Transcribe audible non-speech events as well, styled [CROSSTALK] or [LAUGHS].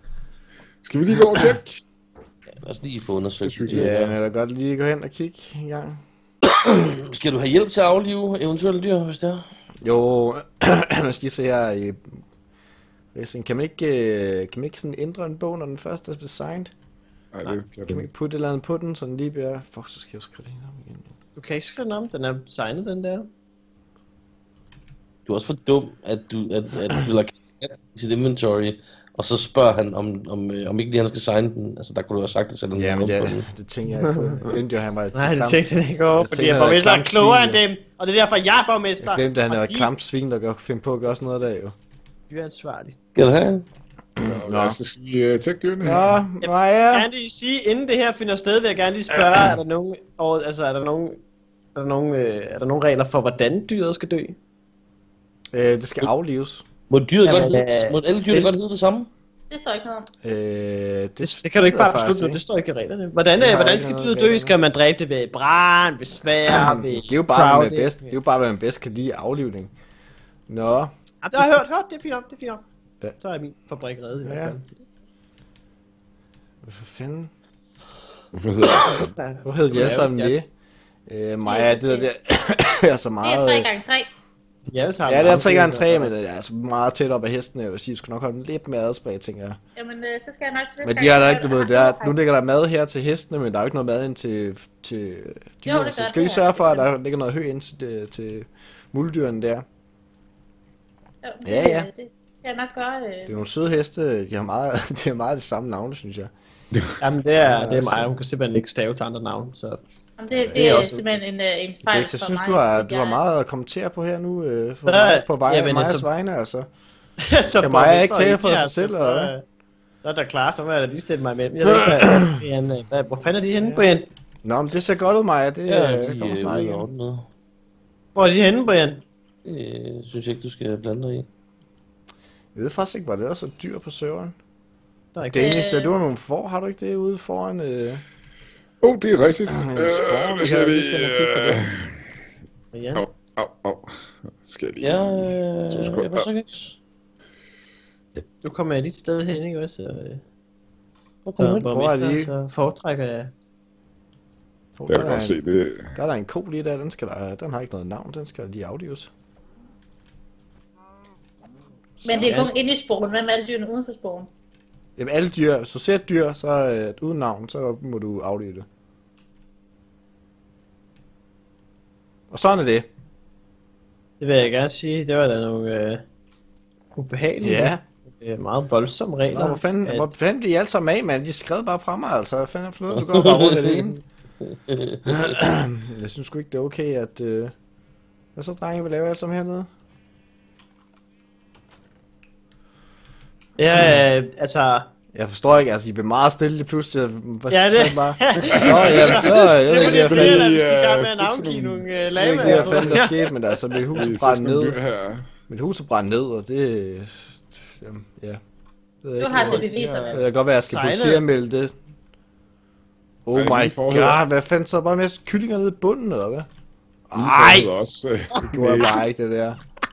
skal vi lige gå og tjekke? [CLEARS THROAT] Ja, lad os lige få undersøgt. Det synes det. Ja, men jeg da godt lige gå hen og kigge en gang. [CLEARS THROAT] Skal du have hjælp til at aflive eventuelle dyr, hvis det er? Jo, [CLEARS THROAT] jeg skal se her i... Racing. Kan man ikke, øh, kan man ikke sådan ændre en bog, når den først er designet? Nej, det kan Kan man ikke putte et eller andet på den, så den lige bliver... Fuck, så skal jeg skrive det her igen. Du kan ikke skrive den om, den er signet, den der. Du er også for dum, at du, at, at du have skat i sit inventory, og så spørger han, om, om, øh, om ikke lige han skal signe den. Altså, der kunne du have sagt det selv. Ja, men ja, det tænker jeg ikke på. Jeg glemte jo, at han var et Nej, det tænkte jeg ikke over, fordi jeg han er borgmester er klogere end dem. Og det er derfor, jeg er borgmester. Jeg glemte, at han et de- klamt svin, der godt finde på at gøre sådan noget der, jo. De er ansvarlige. Skal du have en? Nå, lad os lige uh, tjekke dyrene her. Ja, Jeg vil Maja. gerne lige sige, inden det her finder sted, vil jeg gerne lige spørge, er der nogen, og, altså, er der nogen, er der nogen, øh, er der nogen regler for, hvordan dyret skal dø? Øh, det skal aflives. Må dyret Jamen, godt hedde, øh, må alle dyrene det- godt hedde det samme? Det står ikke noget om. Øh, det, Det, det kan du ikke bare faktisk beslutte ikke. det står ikke i reglerne. Hvordan, Det øh, hvordan skal dyret dø? Skal man dræbe det ved brand, ved svær, [CLEARS THROAT] ved Det er jo bare, hvad man bedst, det er jo bare, hvad man bedst kan lide af aflivning. Nå, Ja, det har jeg hørt, hørt, det er fint om, det er fint om. Ja. Så er min fabrik reddet i Ja. hvert fald. hvad for fanden? Hvorfor hedder det sådan? Ja. Hvor hed de alle sammen det? Øh, Maja, det der, der [COUGHS] er så Det meget... er øh, 3 gange 3 De alle sammen Ja, er 3 gange 3 fede, men det er altså meget tæt op af hesten. Jeg vil sige, skal nok holde dem lidt mere adspredt, tænker jeg. Jamen, øh, så skal jeg nok til det. Men de har da ikke, du ved, der, nu ligger der mad her til hestene, men der er jo ikke noget mad ind til, til dyrene. det så skal vi sørge for, at der ligger noget hø ind til, til muldyrene der. Jo, det, Ja, ja. øh, Det skal jeg nok gøre. Øh. Det er nogle søde heste, de har meget, [LAUGHS] de har meget det samme navne, synes jeg. [LAUGHS] Jamen, det er, det er altså- mig, hun kan simpelthen ikke stave til andre navne, så... Jamen, det, det, det er er, også simpelthen en, øh, en fejl jeg for synes, mig. du har, du har jeg- meget at kommentere på her nu, øh, for Ja, mig, på vej, jamen, Majas altså- vegne, altså. [LAUGHS] så Kan Maja ikke så tale for sig selv, så- eller hvad? Så er der klar, så må jeg da lige stille mig imellem. Jeg ved ikke, hvad, [CLEARS THROAT] Brian, øh, hvad, hvor fanden er de henne, Brian? Nå, men det ser godt ud, Maja. Det Ja, øh, lige kommer snart og ordne noget. Hvor er de henne, Brian? Det synes jeg ikke, du skal blande dig i. Jeg ved faktisk ikke, hvor det er så dyr på serveren. Der er ikke Det Øh. du har nogle får, har du ikke det ude foran? Øh... Oh, det er rigtigt. Øh, Øh, hvad skal kan- vi... det. Brian. Au, au, au. Skal jeg lige... Ja, øh, To sekunder. jeg var så ikke. Nu kommer jeg lige et sted hen, ikke også? Så, øh, Hvor kommer du ind? Hvor er borgmester, de? så foretrækker jeg... Oh, Jeg der, kan er godt se det. der er der en ko lige der, den, skal der, den har ikke noget navn, den skal lige aflives. Men det er kun inde i sporen. Hvad med alle dyrene uden for sporen? Jamen alle dyr, hvis du ser et dyr, så øh, uden navn, så må du aflive det. Og sådan er det. Det vil jeg gerne sige, det var da nogle øh, ubehagelige, Ja. øh, meget voldsomme regler. Nå, hvor fanden, at- hvor fanden bliver I alle sammen af, mand? De skred bare fra mig, altså. Hvad fanden er for noget? Du går bare rundt alene. [LAUGHS] jeg synes sgu ikke, det er okay, at... Øh... Hvad så, drenge, vi laver alle sammen hernede? Ja, øh, altså... Jeg forstår ikke, altså, I bliver meget stille lige pludselig. Hvad Ja, det- bare... Nå, jamen, så... Jeg ved Det ikke, var lige fanden... det, at øh, med at navngive nogle øh, Jeg ved ikke, hvad fanden der skete, men altså, mit hus Vi brændt sådan nogle ned. Mit hus er brændt ned, og det... Jamen, ja. Jeg Du har til beviserne. Det kan godt være, at jeg skal politianmelde det. Oh my god, hvad fanden så bare med kyllinger nede i bunden, eller hvad? Ej! Ej, Også, øh, det gjorde [LAUGHS] jeg bare ikke, det der.